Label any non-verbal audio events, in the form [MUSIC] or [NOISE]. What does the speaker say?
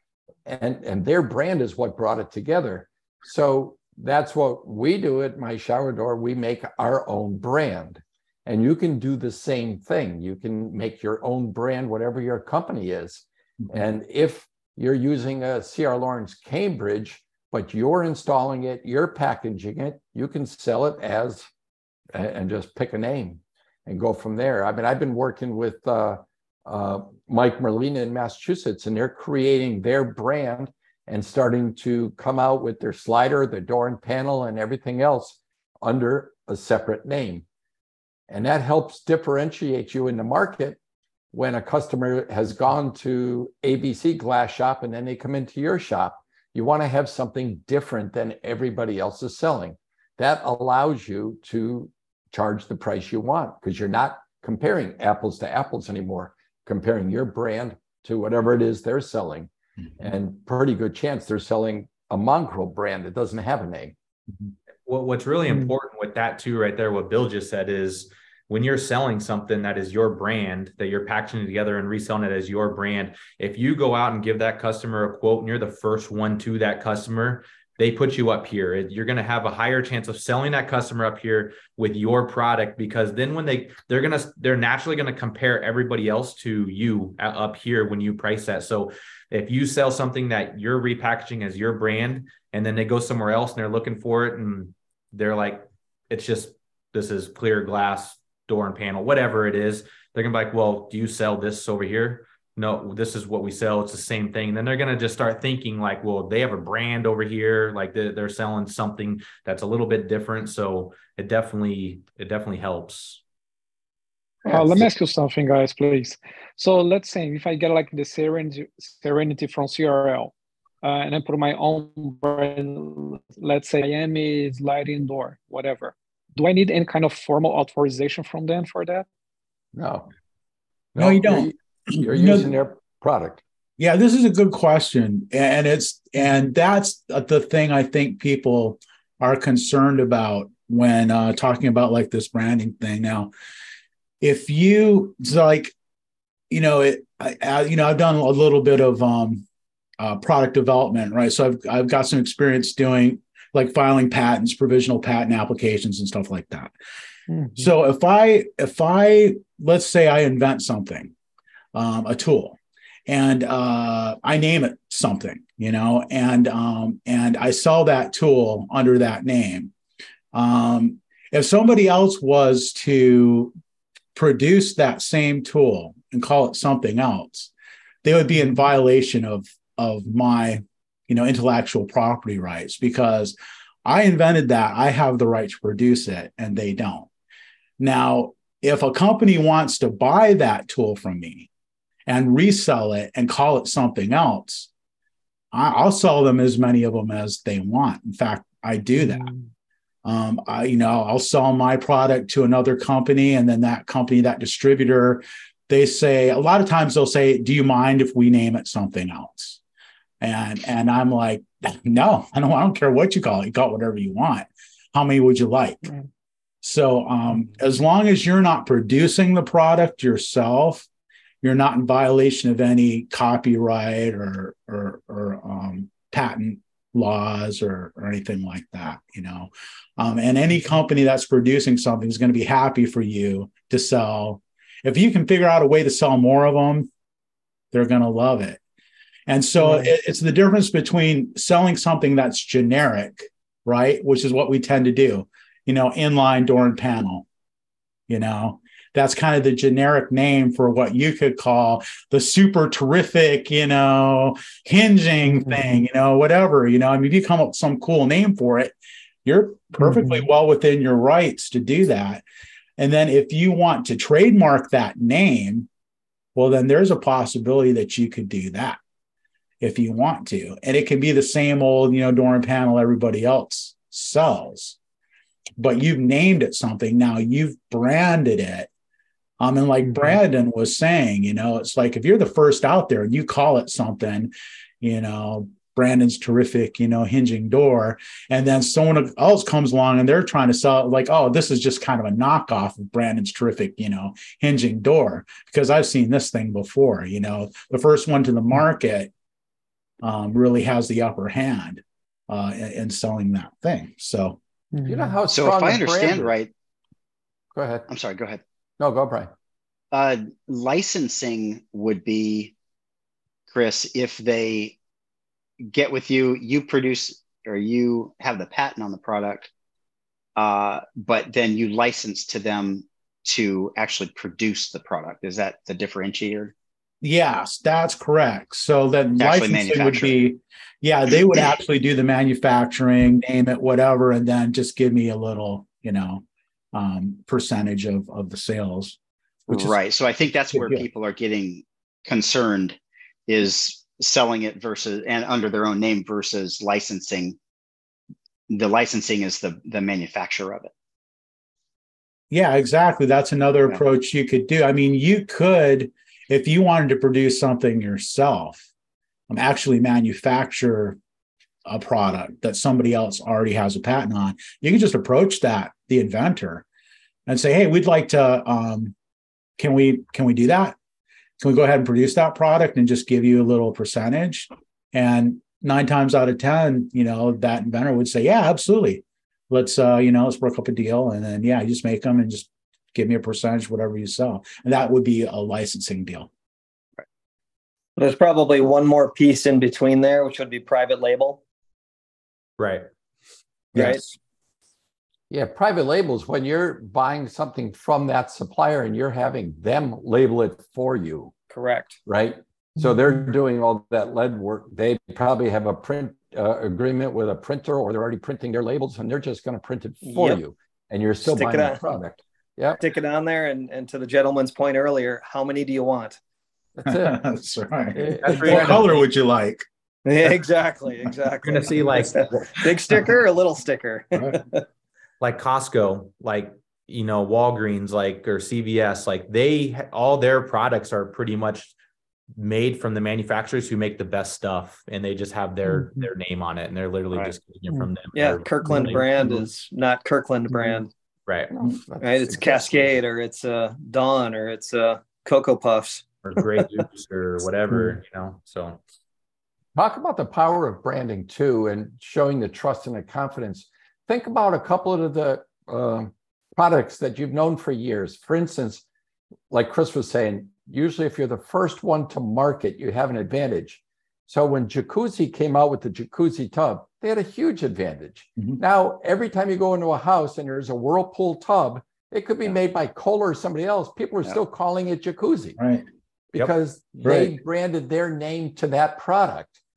And, and their brand is what brought it together. So that's what we do at my shower door. We make our own brand. And you can do the same thing. You can make your own brand, whatever your company is. Mm-hmm. And if you're using a CR Laurence Cambridge, but you're installing it, you're packaging it, you can sell it as and just pick a name and go from there. I mean, I've been working with uh, uh, Mike Merlina in Massachusetts, and they're creating their brand and starting to come out with their slider, the door and panel, and everything else under a separate name. And that helps differentiate you in the market when a customer has gone to ABC Glass Shop and then they come into your shop. You want to have something different than everybody else is selling. That allows you to charge the price you want because you're not comparing apples to apples anymore, comparing your brand to whatever it is they're selling mm-hmm. and pretty good chance they're selling a mongrel brand that doesn't have a name. Mm-hmm. What's really mm-hmm. important with that too, right there, what Bill just said is when you're selling something that is your brand, that you're packaging together and reselling it as your brand, if you go out and give that customer a quote and you're the first one to that customer, they put you up here. You're going to have a higher chance of selling that customer up here with your product because then when they they're going to they're naturally going to compare everybody else to you up here when you price that. So if you sell something that you're repackaging as your brand and then they go somewhere else and they're looking for it and they're like it's just this is clear glass door and panel whatever it is they're going to be like well do you sell this over here no this is what we sell it's the same thing and then they're going to just start thinking like well they have a brand over here like they're, they're selling something that's a little bit different so it definitely it definitely helps uh, let me ask you something, guys, please. So let's say if I get like the Serenity, Serenity from CRL, uh, and I put my own brand, let's say Miami sliding door, whatever. Do I need any kind of formal authorization from them for that? No. No, no you don't. [CLEARS THROAT] You're, using their product. Yeah, this is a good question, and it's and that's the thing I think people are concerned about when uh, talking about like this branding thing. Now, if you like, you know, it, I, I, you know, I've done a little bit of um, uh, product development, right? So I've I've got some experience doing like filing patents, provisional patent applications, and stuff like that. Mm-hmm. So if I if I let's say I invent something, um, a tool, and uh, I name it something, you know, and um, and I sell that tool under that name. Um, if somebody else was to produce that same tool and call it something else, they would be in violation of of my you know intellectual property rights because I invented that. I have the right to produce it and they don't. Now, if a company wants to buy that tool from me and resell it and call it something else, I'll sell them as many of them as they want. In fact, I do that. Mm. Um, I, you know, I'll sell my product to another company, and then that company, that distributor, they say a lot of times they'll say, "Do you mind if we name it something else?" And and I'm like, [LAUGHS] "No, [LAUGHS] I don't. I don't care what you call it. You call it whatever you want. How many would you like?" Right. So um, as long as you're not producing the product yourself, you're not in violation of any copyright or or, or um, patent laws or, or anything like that you know? Um, and any company that's producing something is going to be happy for you to sell. If you can figure out a way to sell more of them they're going to love it. And so right. it, it's the difference between selling something that's generic right which is what we tend to do you know inline door and panel you know that's kind of the generic name for what you could call the super terrific, you know, hinging mm-hmm. thing, you know, whatever, you know. I mean, if you come up with some cool name for it, you're perfectly mm-hmm. well within your rights to do that. And then if you want to trademark that name, well, then there's a possibility that you could do that if you want to. And it can be the same old, you know, door panel everybody else sells, but you've named it something. Now you've branded it um, and like mm-hmm. Brandon was saying, you know, it's like if you're the first out there and you call it something, you know, Brandon's terrific, you know, hinging door. And then someone else comes along and they're trying to sell it like, oh, this is just kind of a knockoff of Brandon's terrific, you know, hinging door. Because I've seen this thing before, you know, the first one to the market um, really has the upper hand uh, in, in selling that thing. So, you know how so if I understand right, go ahead. I'm sorry, go ahead. No, go, Brian. Uh, licensing would be, Chris, if they get with you, you produce or you have the patent on the product, uh, but then you license to them to actually produce the product. Is that the differentiator? Yes, that's correct. So then licensing would be, yeah, they would actually do the manufacturing, name it, whatever, and then just give me a little, you know, um, percentage of of the sales. right. so I think that's where people are getting concerned is selling it versus and under their own name versus licensing. The licensing is the the manufacturer of it. Yeah, exactly. That's another yeah. approach you could do. I mean, you could, if you wanted to produce something yourself, um, actually manufacture a product that somebody else already has a patent on, you can just approach that the inventor and say, "Hey, we'd like to. Um, can we can we do that? Can we go ahead and produce that product and just give you a little percentage?" And nine times out of ten, you know, that inventor would say, "Yeah, absolutely. Let's uh, you know, let's work up a deal, and then yeah, you just make them and just give me a percentage, whatever you sell." And that would be a licensing deal. There's probably one more piece in between there, which would be private label. Right. Right. Yes. Yeah, private labels, when you're buying something from that supplier and you're having them label it for you. Correct. Right. So they're doing all that lead work. They probably have a print uh, agreement with a printer or they're already printing their labels and they're just going to print it for yep. you. And you're still Stick buying the product. Yeah. Stick it on there. And, and to the gentleman's point earlier, how many do you want? That's [LAUGHS] it. That's right. what color would you like? Yeah, exactly. Exactly. You're gonna see like [LAUGHS] big sticker or little sticker. [LAUGHS] like Costco, like you know Walgreens, like or CVS, like they all their products are pretty much made from the manufacturers who make the best stuff, and they just have their mm-hmm. their name on it, and they're literally right. just getting it from them. Yeah, they're Kirkland really, brand is not Kirkland mm-hmm. brand. Right. right. It's Cascade or it's uh Dawn or it's uh Cocoa Puffs or Grey Goose or whatever, you know. So talk about the power of branding too and showing the trust and the confidence think about a couple of the uh, products that you've known for years. For instance, like Chris was saying, usually if you're the first one to market, you have an advantage. So when Jacuzzi came out with the jacuzzi tub, they had a huge advantage. Mm-hmm. Now, every time you go into a house and there's a Whirlpool tub, it could be yeah. made by Kohler or somebody else. People are yeah. still calling it jacuzzi. Right. Because yep. they right. branded their name to that product.